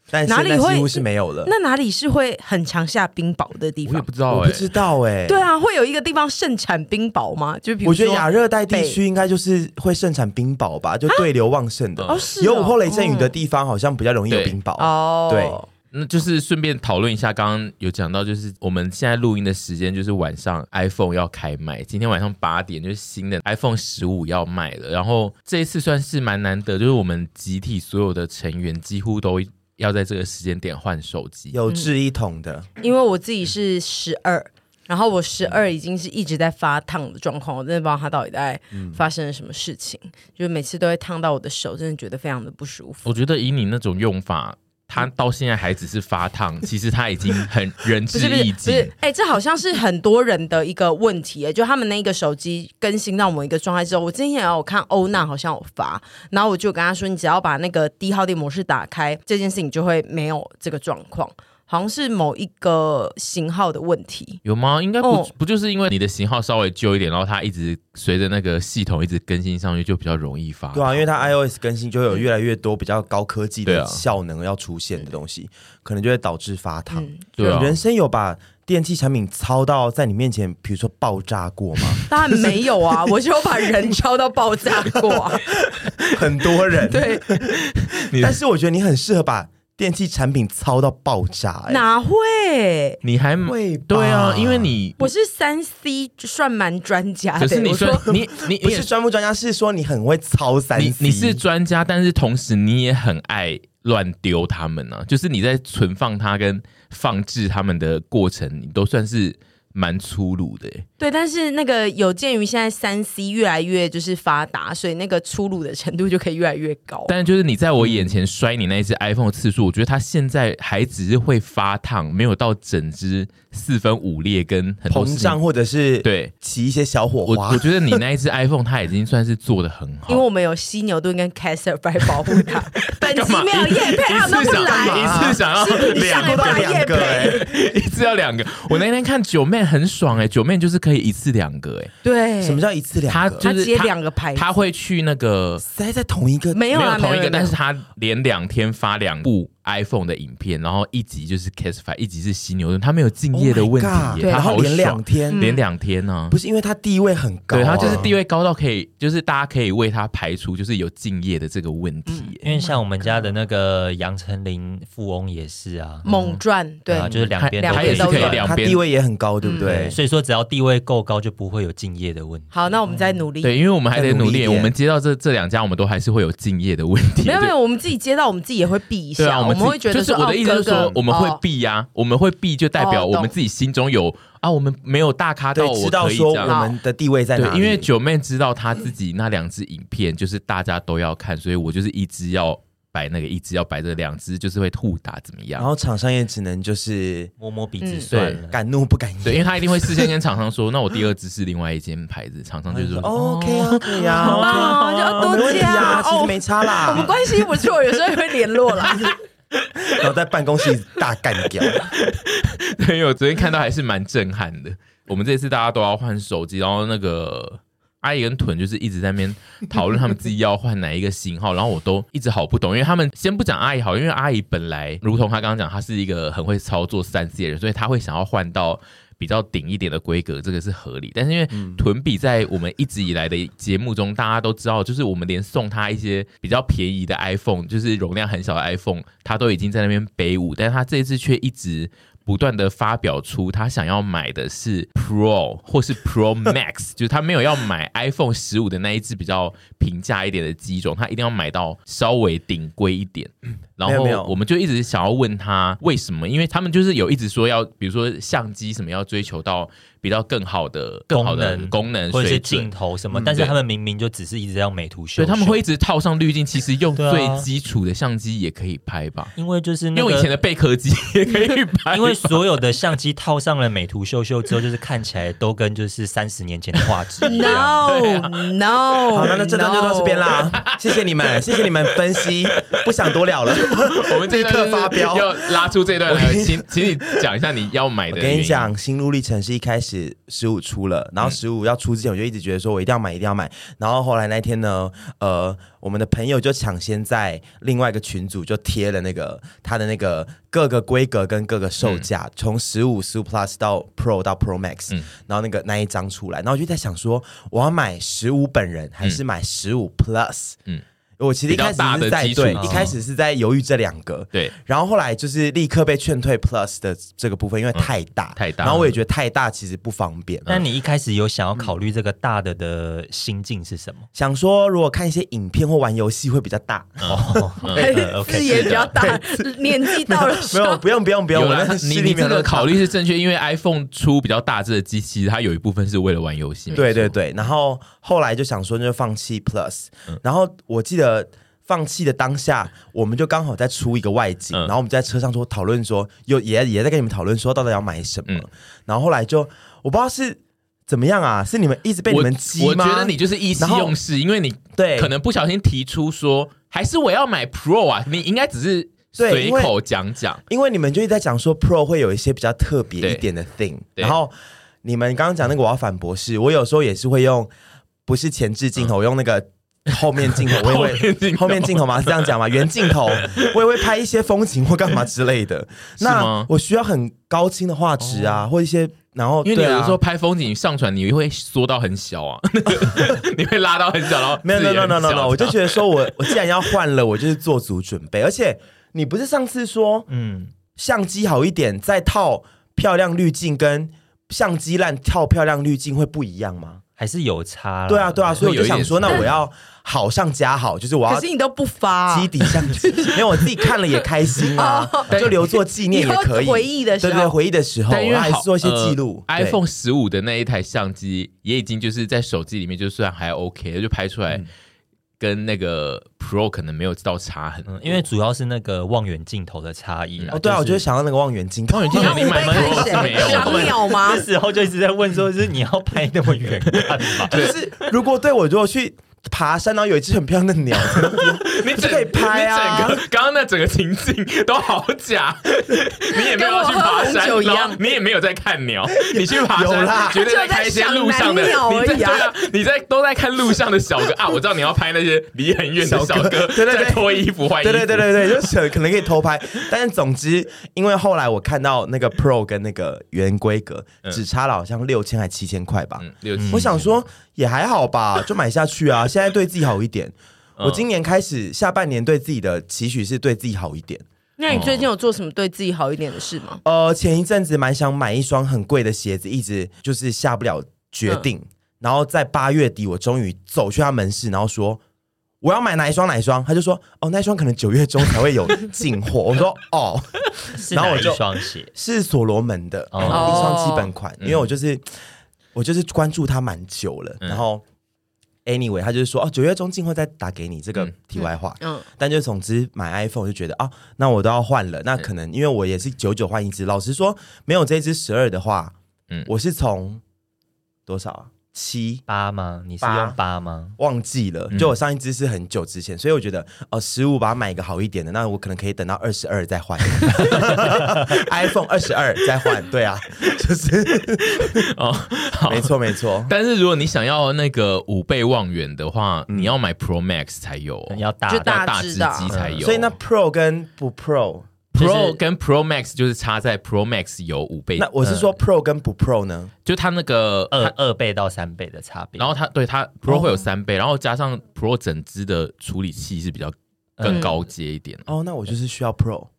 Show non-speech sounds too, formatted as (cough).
但哪现里在会几乎是没有了。那哪里是会很常下冰雹的地我也方不？知道我哎、不知道哎，对，啊，会有一个地方盛产冰雹吗？就比如我觉得说亚热带地区应该就是会盛产冰雹吧，就对流旺盛的啊。哦是哦有午后雷阵雨的地方好像比较容易有对冰雹。哦，对那就是顺便讨论一下，刚刚有讲到，就是我们现在录音的时间就是晚上 iPhone 要开卖，今天晚上八点就是新的 iPhone 十五要卖了。然后这一次算是蛮难得，就是我们集体所有的成员几乎都要在这个时间点换手机。有志一桶的，因为我自己是十二，然后嗯我十二已经是一直在发烫的状况，我真的不知道它到底在嗯发生了什么事情，就是每次都会烫到我的手，真的觉得非常的不舒服。我觉得以你那种用法，他到现在还只是发 (laughs) 烫，其实他已经很仁不至是不是义不是尽。，哎、这好像是很多人的一个问题、哎， (laughs) 就他们那一个手机更新到某一个状态之后，我之前也有看欧娜好像有发，然后我就跟他说，你只要把那个低耗电模式打开，这件事情就会没有这个状况，好像是某一个型号的问题。有吗？应该不、哦不就是因为你的型号稍微旧一点，然后它一直随着那个系统一直更新上去，就比较容易发。对啊，因为它嗯 iOS 更新就会有越来越多比较高科技对的啊效能要出现的东西，可能就会导致发烫。嗯，对啊你人生有把电器产品操到在你面前，比如说爆炸过 (laughs) 吗？当然没有啊， (laughs) 我就把人超到爆炸过、 (laughs) 啊。很多人，对，哎但是我觉得你很适合把电器产品操到爆炸、欸，哪会？你还会吧对啊，因为你我是三 C 算蛮专家可的，是你我算说你你不你也是专不专家，是说你很会操三你 C，你是专家，但是同时你也很爱乱丢它们呢、啊。就是你在存放它跟放置它们的过程，你都算是蛮粗鲁的、欸。对，但是那个有鉴于现在三 C 越来越就是发达，所以那个出炉的程度就可以越来越高。但是就是你在我眼前摔你那一只 iPhone 的次数，我觉得它现在还只是会发烫，没有到整只四分五裂跟很多事膨情胀或者是对起一些小火我花我。觉得你那一只 iPhone 它已经算是做的很好因 (laughs) 为。我们有犀牛顿跟凯瑟来保护它，本集没有叶配，他一次们都不想来。一啊次想要上两个来就，到把两业个、配欸，一次要两个。我那天看九妹很爽哎、欸，九妹就是可以一次两个哎、对，什么叫一次两她个？就他是接两个牌子？她会去那个塞在同一个没有啊，同一没个，有但是他连两天发两部 iPhone 的影片，然后一集就是 Case Five，一集是犀牛顿，他没有敬业的问题 Oh my god 耶，对他然好爽后连两天，连两天嗯呢、不是因为他地位很嗯高啊、对他就是地位高到可以，就是大家可以为他排除就是有敬业的这个问题耶。嗯因为像我们家的那个杨丞琳富翁也是啊，猛嗯赚，对对啊，就是两边他都他也是可以有两他边地位也很高，对不对？对，嗯所以说只要地位够高，就不会有敬业的问题。好，那我们再努力。对，因为我们还得再努努力一力，点我们接到这这两家，我们都还是会有敬业的问题。没有就没有，我们自己接到，我们自己也会避一 (laughs) 对下，啊，我们们会自己觉就得是说，我的意思是哦哥说哥，我们会哦避呀，我们会避，就代表哦我们懂自己心中有啊，我们没有大咖到对，我知道可以说这我样。们的地位在哪对，里。因为九妹知道她自己那两支影片就是大家都要看，所以我就是一支要摆那个，一支要摆这个两支就是会互打怎么然样？后厂商也只能就是摸摸鼻子嗯算了。敢怒不敢对，因言。为她一定会事先跟厂商说，那我第二支是另外一间牌子，厂商就说 OK 啊，可以啊，好棒 OK 哦，就要没多问题加啊，其实哦。没差啦。 (laughs) 我们关系不错，有时候也会联 (laughs) 络啦。然后在办公室大干掉， (laughs) 对，因为我昨天看到还是蛮震撼的。我们这次大家都要换手机，然后那个阿姨跟屯就是一直在那边讨论他们自己要换哪一个型号，然后我都一直好不懂，因为他们先不讲阿姨好，因为阿姨本来如同她刚刚讲，她是一个很会操作三 C 的人，所以她会想要换到。比较顶一点的规格，这个是合理。但是因为屯比在我们一直以来的节目中，大家都知道，就是我们连送他一些比较便宜的 iPhone，就是容量很小的 iPhone，他都已经在那边背舞，但是他这一次却一直不断的发表出他想要买的是 Pro 或是 Pro Max，就是他 (laughs) 没有要买 iPhone 十五的那一只比较平价一点的机种，他一定要买到稍微顶规一 (coughs) 点。然没有没有后我们就一直想要问他为什么，因为他们就是有一直说要，比如说相机什么要追求到比较更好的、更好的功能功能或者水是准镜头什么，嗯但是对他们明明就只是一直在用美图所秀秀，以他们会一直套上滤镜，其实用对啊最基础的相机也可以拍吧，因为就是那用以前的个。贝壳机也可 (laughs) 以拍吧，因为所有的相机套上了美图秀秀之后，就是看起来都跟就是三十年前的画质 (laughs) 一样。啊 No No，好了，那这段就到这边。 (laughs) 啦，哦谢谢你们，谢谢你们分析，不想多聊了。 (laughs) 我们这立一段刻发飙就是要拉出这段我来，跟你请请你讲一下你要买的。我跟你，讲，心路历程是一开始十五出了，然嗯后十五要出之前，我就一直觉得说我一定要买，一定要买。然后后来那天呢，呃，我们的朋友就抢先在另外一个群组就贴了那个他的那个各个规格跟各个售价，从十五、十五 Plus 到 Pro 到 Pro Max，、嗯然后那个那一张出来，然后我就在想说，我要买十五本人还是买十五 Plus？嗯嗯。我其实一开始比较大的是在基础对，哦一开始是在犹豫这两个，对，然后后来就是立刻被劝退 Plus 的这个部分，因为太大、嗯太大了嗯然后我也觉得太大其实不方便。但你一开始有想要考虑这个大的的心境是什么？想说，如果看一些影片或玩游戏会比较大，哦，嗯字 OK，也比较大， (laughs) 年纪到了 (laughs) 没有，不用不用不用，有我啦那，你视你力没这有个那么考考。虑是正确，因为 iPhone 出比较大只的机器，它有一部分嗯是为了玩游戏。没错对对，对，然后后来就想说，那就放弃 Plus、嗯然后我记得放弃的当下，我们就刚好在出一个外景，嗯然后我们在车上说讨论说，有也也在跟你们讨论说到底要买什么。嗯然后后来就我不知道是怎么样啊，是你们一直被你我们激吗？我觉得你就是意气然后用事，因为你对可能不小心提出说，还是我要买 Pro 啊，你应该只是对随因为口讲讲。因为你们就一直在讲说 Pro 会有一些比较特别对一点的 thing，对然后你们刚刚讲那个我要反驳是，我有时候也是会用，不是前置镜头，我用那个。后面镜头，我也嗯 (laughs) 后面镜头会后面镜头吗？是这 (laughs) 样讲吗？原镜头，我也会拍一些风景或干嘛之 (laughs) 类的。是吗那哦我需要很高清的画质啊，或一些，然后因为你对有啊的时候拍风景上传，你会缩到很小啊， (laughs) 你会拉到很小，然后没有字没也有没很有没有没小有，我就觉得 (laughs) 说我我既然要换了，我就是做足准备。而且你不是上次说嗯，相机好一点，再套漂亮滤镜，跟相机烂套漂亮滤镜会不一样吗？还是有差啦。对啊，对啊，所以我就想说，会有那一点我要好上加好，就是我可要是你都不发啊、哦基底相机，因为我自己看了也开心 (laughs) 啊，就留作纪念也可以。以后回忆的时对候对，回忆的时候，但因为然后还好是做一些记录。呃对 iPhone 十五的那一台相机也已经就是在手机里面就算还 OK，就拍出来嗯跟那个 Pro 可能没有到差很多哦嗯，因为主要是那个望远镜头的差异啦。哦，对啊，我就就是想要那个望远镜，望远镜你要你买五倍看 Pro 是没有谁？赏的，鸟吗那？时候就一直在问说，就是你要拍那么 (laughs) 远干嘛？就是 (laughs) 如果对我如果去爬山，然后有一只很漂亮的鸟， (laughs) 你整就可以拍啊你整个刚刚那整个情境都好 (laughs) 假，你也没有要去爬跟我喝红山，酒一样然后你也没有在看 (laughs) 鸟，你去爬有啦山绝对在看一些路上的，就在你想蓝鸟而在已对啊啊，你在都在看路上的小哥啊，我知道你要拍那些离很远的小小哥哥对对对在脱衣服换衣服，对对对对对，就是可能可以偷拍，但是总之，因为后来我看到那个 Pro 跟那个原规格、只差了好像六千还七千块吧，嗯，六七我想说也还好吧， (laughs) 就买下去啊。现在对自己好一点，嗯我今年开始下半年对自己的期许是对自己好一点。那你最近有做什么对自己好一点的事吗？呃，前一阵子蛮想买一双很贵的鞋子，一直就是下不了决定。嗯然后在八月底，我终于走去他门市，然后说我要买哪一双哪一双，他就说哦，那一双可能九月中才会有进货。我说哦， (laughs) 是然后哪我一就双鞋？是所罗门的、哦一双基本款，因为我就是、我就是关注他蛮久了，然后 anyway 他就是说哦，九月中进会再打给你，这个嗯题外话。嗯，但就总之买 iPhone 我就觉得啊、那我都要换了。那可能因为我也是九九换一只，老实说，没有这只十二的话，嗯我是从多少啊七八吗？你是八用八吗？忘记了，嗯就我上一只是很久之前，所以我觉得哦，十五把它买一个好一点的，那我可能可以等到二十二再 (laughs) 换 iPhone 二十二再换，对啊，就是哦，好没错没错，但是如果你想要那个五倍望远的话，嗯你要买 Pro Max 才有哦、要大就要大大只只的机才有。哦所以那 Pro 跟不 Pro，就是 Pro 跟 Pro Max 就是差在 Pro Max 有五倍，那我是呃说 Pro 跟不 Pro 呢？就它那个二它二倍到三倍的差别。然后它对它 Pro 会有三倍，然后加上 Pro 整支的处理器是比较更高阶一点。哦哦，那我就是需要 Pro，